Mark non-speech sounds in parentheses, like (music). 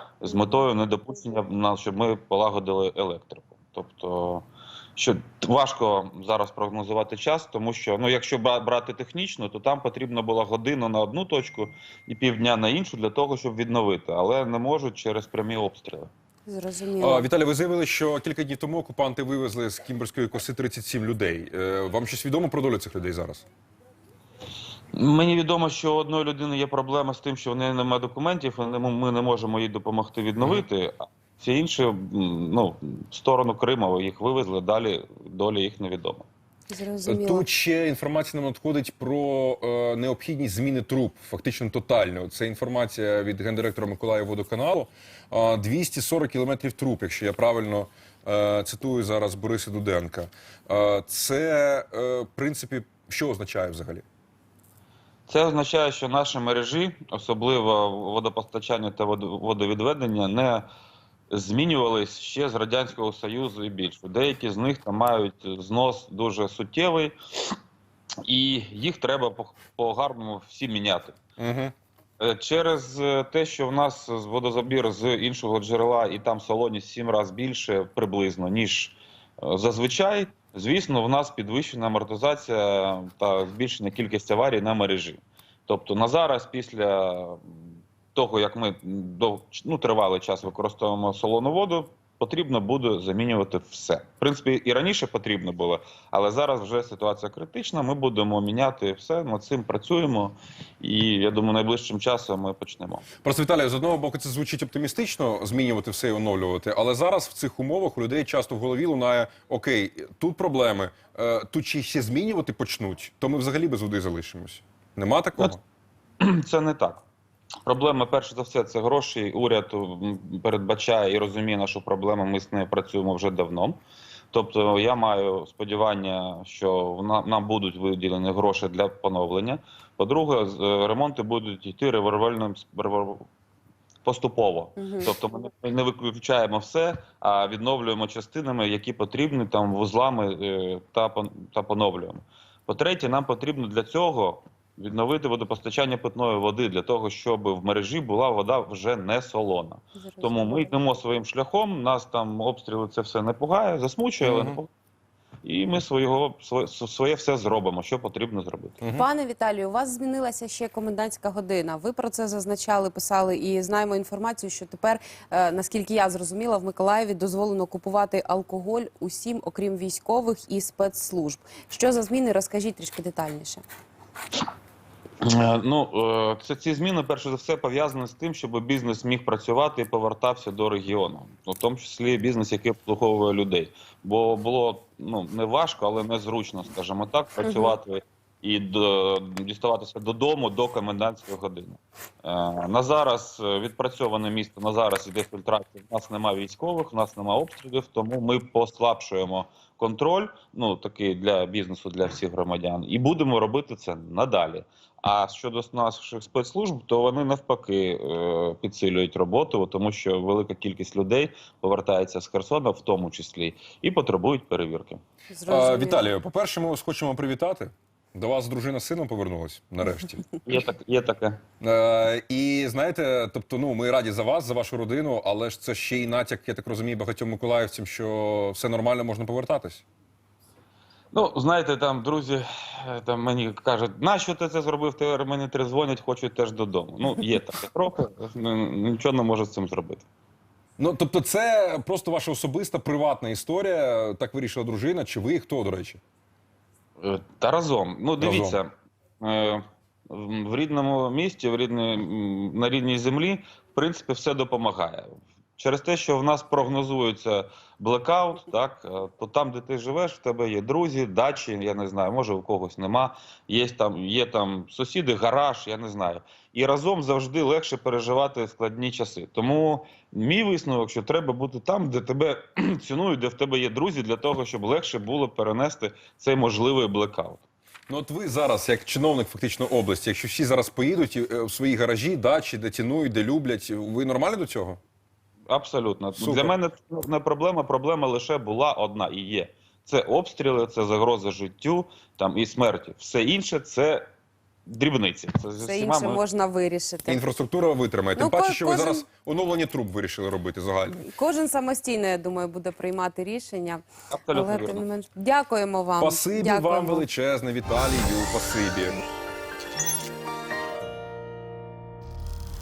з метою недопущення, на- щоб ми полагодили електрику. Тобто що важко зараз прогнозувати час, тому що ну, якщо бра- брати технічно, то там потрібно було годину на одну точку і півдня на іншу для того, щоб відновити, але не можуть через прямі обстріли. Зрозуміло. Віталій, ви заявили, що кілька днів тому окупанти вивезли з Кімберської коси 37 людей. Е, Вам щось відомо про долю цих людей зараз? Мені відомо, що у одної людини є проблема з тим, що в неї немає документів, і ми не можемо їй допомогти відновити. Всі інші ну, в сторону Криму їх вивезли, далі доля їх невідома. Зрозуміло. Тут ще інформація нам надходить про е, необхідність зміни труб, фактично тотально. Це інформація від гендиректора Миколаїв водоканалу. Е, 240 кілометрів труб, якщо я правильно е, цитую зараз Бориса Дуденка. Е, це, е, в принципі, що означає взагалі? Це означає, що наші мережі, особливо водопостачання та водо- водовідведення, не змінювались ще з Радянського Союзу і більше. Деякі з них там мають знос дуже суттєвий, і їх треба по- по-гарному всі міняти. Угу. Е, Через е, те, що в нас водозабір з іншого джерела і там солоність сім разів більше приблизно, ніж е, зазвичай, звісно, в нас підвищена амортизація та збільшена кількість аварій на мережі. Тобто на зараз, після того, як ми дов... ну, тривалий час використовуємо солону воду, потрібно буде замінювати все. В принципі, і раніше потрібно було, але зараз вже ситуація критична. Ми будемо міняти все, над цим працюємо, і я думаю, найближчим часом ми почнемо. Просто Віталій, з одного боку, це звучить оптимістично змінювати все і оновлювати, але зараз в цих умовах у людей часто в голові лунає: окей, тут проблеми, е, тут ще ще змінювати почнуть, то ми взагалі без води залишимось. Нема такого? Це не так. Проблема, перш за все, це гроші. Уряд передбачає і розуміє нашу проблему. Ми з нею працюємо вже давно. Тобто, я маю сподівання, що нам будуть виділені гроші для поновлення. По-друге, е, ремонти будуть йти ревервальним поступово. Мгм. Тобто, ми не- виключаємо все, а відновлюємо частинами, які потрібні там вузлами е, та пон- та поновлюємо. По-третє, нам потрібно для цього відновити водопостачання питної води для того, щоб в мережі була вода вже не солона. Тому ми йдемо своїм шляхом. Нас там обстріли це все не пугає, засмучує, але не пугає. І ми свого своє, своє все зробимо, що потрібно зробити. Пане Віталію, у вас змінилася ще комендантська година. Ви про це зазначали, писали і знаємо інформацію, що тепер, е, наскільки я зрозуміла, в Миколаєві дозволено купувати алкоголь усім, окрім військових і спецслужб. Що за зміни? Розкажіть трішки детальніше. Е, Ну, е, це ці зміни, перш за все, пов'язані з тим, щоб бізнес міг працювати і повертався до регіону, у тому числі бізнес, який обслуговує людей. Бо було ну не важко, але незручно, скажімо так, працювати і до, діставатися додому до комендантської години. Е, на зараз відпрацьоване місто на зараз іде фільтрація. У нас немає військових, у нас немає обстрілів, тому ми послабшуємо контроль. Ну такий для бізнесу, для всіх громадян, і будемо робити це надалі. А щодо наших спецслужб, то вони навпаки е, підсилюють роботу, тому що велика кількість людей повертається з Херсона, в тому числі, і потребують перевірки. А, Зрозуміло. Віталію, по-перше, ми вас хочемо привітати. До вас дружина з сином повернулась нарешті. (laughs) Є так, є таке. Е, і знаєте, тобто, ну ми раді за вас, за вашу родину, але ж це ще й натяк, я так розумію, багатьом миколаївцям, що все нормально, можна повертатись. Ну, знаєте, там друзі е, там мені кажуть, нащо ти це зробив? Тепер мені три дзвонять, хочуть теж додому. Ну, є таке трохи, (laughs) ну, нічого не можу з цим зробити. Ну тобто, це просто ваша особиста приватна історія. Так вирішила дружина, чи ви хто, до речі? Е, Та разом. Ну, дивіться, разом. в рідному місті, в рідні, на рідній землі, в принципі, все допомагає. Через те, що в нас прогнозується блекаут, так, е, то там, де ти живеш, в тебе є друзі, дачі, я не знаю, може у когось нема. Є там, є там сусіди, гараж, я не знаю. І разом завжди легше переживати складні часи. Тому мій висновок, що треба бути там, де тебе (clears throat) цінують, де в тебе є друзі, для того, щоб легше було перенести цей можливий блекаут. Ну, от ви зараз, як чиновник фактично області, якщо всі зараз поїдуть е, в свої гаражі, дачі, де цінують, де люблять, ви нормально до цього? Абсолютно. Супер. Для мене це не проблема. Проблема лише була одна і є. Це обстріли, це загроза життю там і смерті. Все інше це дрібниці. Це Все інше ми- можна вирішити. Інфраструктура витримає. Тим Ну, паче, що ви зараз оновлення труб вирішили робити загально. Кожен самостійно, я думаю, буде приймати рішення. Абсолютно Але вірно. менш, дякуємо вам. Спасибі Дякуємо. вам величезне, Віталію. Спасибі.